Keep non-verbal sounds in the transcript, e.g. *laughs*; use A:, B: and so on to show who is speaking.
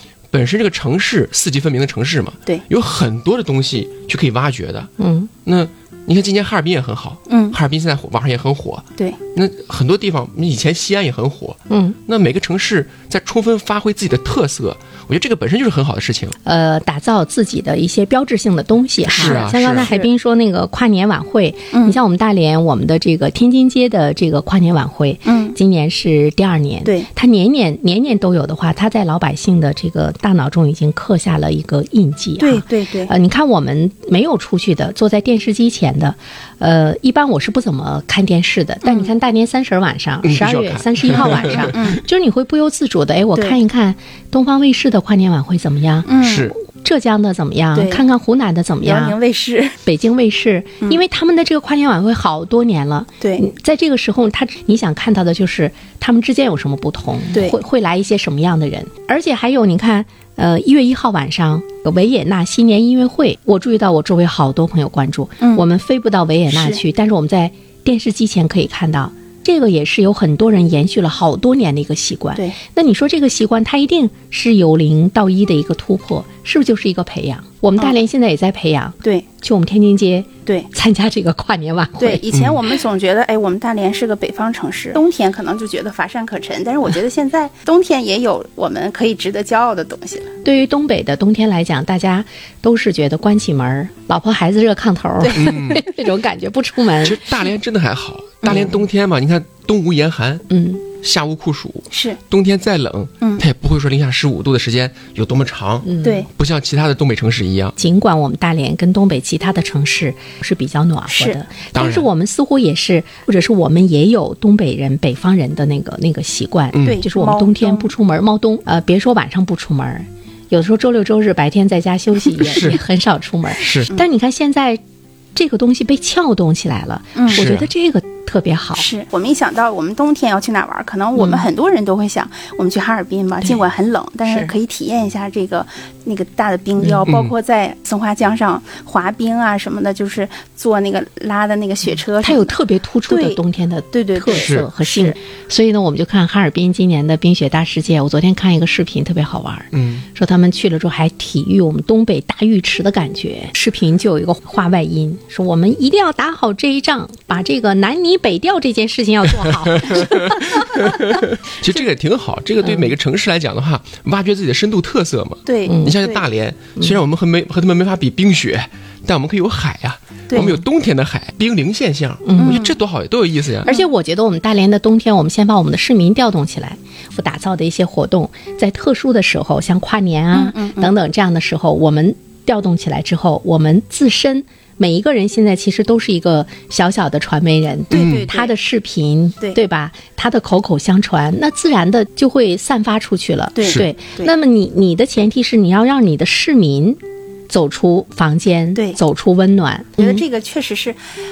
A: 本身这个城市四季分明的城市嘛，
B: 对，
A: 有很多的东西去可以挖掘的。
C: 嗯
A: 那你看今年哈尔滨也很好，
B: 嗯
A: 哈尔滨现在火网上也很火，
B: 对
A: 那很多地方以前西安也很火。
C: 嗯，
A: 那每个城市在充分发挥自己的特色，我觉得这个本身就是很好的事情。
C: 呃，打造自己的一些标志性的东西哈。
A: 是啊
C: 像刚
A: 是
C: 才
A: 啊
C: 海滨说那个跨年晚会，
B: 嗯
C: 你像我们大连，我们的这个天津街的这个跨年晚会，
B: 嗯
C: 今年是第二年，
B: 对
C: 它年年年年都有的话，它在老百姓的这个大脑中已经刻下了一个印记、啊。
B: 对对对
C: 呃，你看我们没有出去的，坐在电视机前的，呃，一般我是不怎么看电视
B: 嗯
C: 的。但你看大年三十晚上，
A: 嗯
C: 十二、
A: 必须要
C: 月三
A: 看嗯
C: 十一号晚上，就是你会不由自主的，哎，我
B: 嗯对
C: 看一看东方卫视的跨年晚会怎么样，
B: 嗯
A: 是，
C: 浙江的怎么样，
B: 对
C: 看看湖南的怎么
B: 辽宁嗯
C: 样，
B: 卫视
C: 北京卫视，因为他们的这个跨年晚会好多年了。嗯
B: 对
C: 在这个时候，他你想看到的就是他们之间有什么不同，
B: 对
C: 会会来一些什么样的人，而且还有你看，呃，一月一号晚上呃维也纳新年音乐会，我注意到我周围好多朋友关注，
B: 嗯
C: 我们飞不到维也纳
B: 是
C: 去，但是我们在电视机前可以看到，这个也是有很多人延续了好多年的一个习惯。
B: 对，
C: 那你说这个习惯，它一定是由零到一的一个突破，是不是就是一个培养？我们大
B: 哦
C: 连现在也在培养，
B: 对
C: 去我们天津街
B: 对。
C: 参加这个跨年晚
B: 对
C: 会，。
B: 以
A: 嗯
B: 前我们总觉得，哎，我们大连是个北方城市，冬天可能就觉得乏善可陈，但是我觉得现在冬天也有我们可以值得骄傲的东西了。
C: 对于东北的冬天来讲，大家都是觉得关起门儿，老婆孩子热炕头儿，
A: 嗯
C: *laughs* 那种感觉不出门
A: 其。实大连真的还好，大连冬天嘛，你看冬无严寒，
C: 嗯，
A: 夏无酷暑，
B: 是，
A: 冬天再冷，
B: 嗯
A: 它也不会说零下十五度的时间有多么长，
C: 嗯
B: 对，
A: 不像其他的东北城市一样。
C: 尽管我们大连跟东北其他的城市是比较暖和
B: 是
C: 的，但
A: 当然
C: 是我们似乎也是，或者是我们也有东北人、北方人的那个那个习惯，
A: 嗯
B: 对，
C: 就是我们
B: 猫
C: 冬天
B: 冬
C: 不出门，猫冬，呃，别说晚上不出门儿，有的时候周六周日白天在家休息也
A: 是
C: 也很少出门儿。
A: 是，
C: 但你看现在这个东西被撬动起来了，
B: 嗯
C: 我觉
A: 是
C: 得这个特别好。
B: 是哦我们一想到我们冬天要去哪儿玩儿，可能我们很多人都会想，我们去哈尔滨吧，
C: 嗯对
B: 尽管很冷，但
C: 是嗯
B: 是可以体验一下这个那个大的冰雕，包括在松花江上滑冰啊什么的，就是坐那个拉的那个雪车什么的，
C: 嗯它有特别突出的
B: 对
C: 冬天的
B: 对对
C: 特
B: 对，
C: 色和
B: 是
C: 性，所以呢，我们就看哈尔滨今年的冰雪大世界。我昨天看一个视频，特别好玩儿，
A: 嗯，
C: 说他们去了之后还体育我们东北大浴池的感觉。视频就有一个话外音，说我们一定要打好这一仗，把这个南泥北调这件事情要做好。
A: 其实这个也挺好，这个
C: 嗯
A: 对每个城市来讲的话，挖掘自己的深度特色嘛。
B: 对，
C: 嗯
A: 你像
B: 对
A: 大连，虽然我们和没和他们没法比冰雪，但我们可以有海呀、
B: 对
A: 我们有冬天的海，冰凌现象，我觉得这多好呀，多有意思呀。
C: 嗯而且我觉得我们大连的冬天，我们先把我们的市民调动起来，我打造的一些活动，在特殊的时候，像跨年啊、
B: 嗯
C: 等等这样的时候，我们调动起来之后，我们自身每一个人现在其实都是一个小小的传媒人，
B: 对对对
C: 他嗯的视频，
B: 对
C: 对吧？他的口口相传，那自然的就会散发出去了。
B: 对
A: 是
C: 对，
B: 对
C: 那么你你的前提是你要让你的市民走出房间，
B: 对
C: 走出温暖。嗯
B: 我觉得这个确实是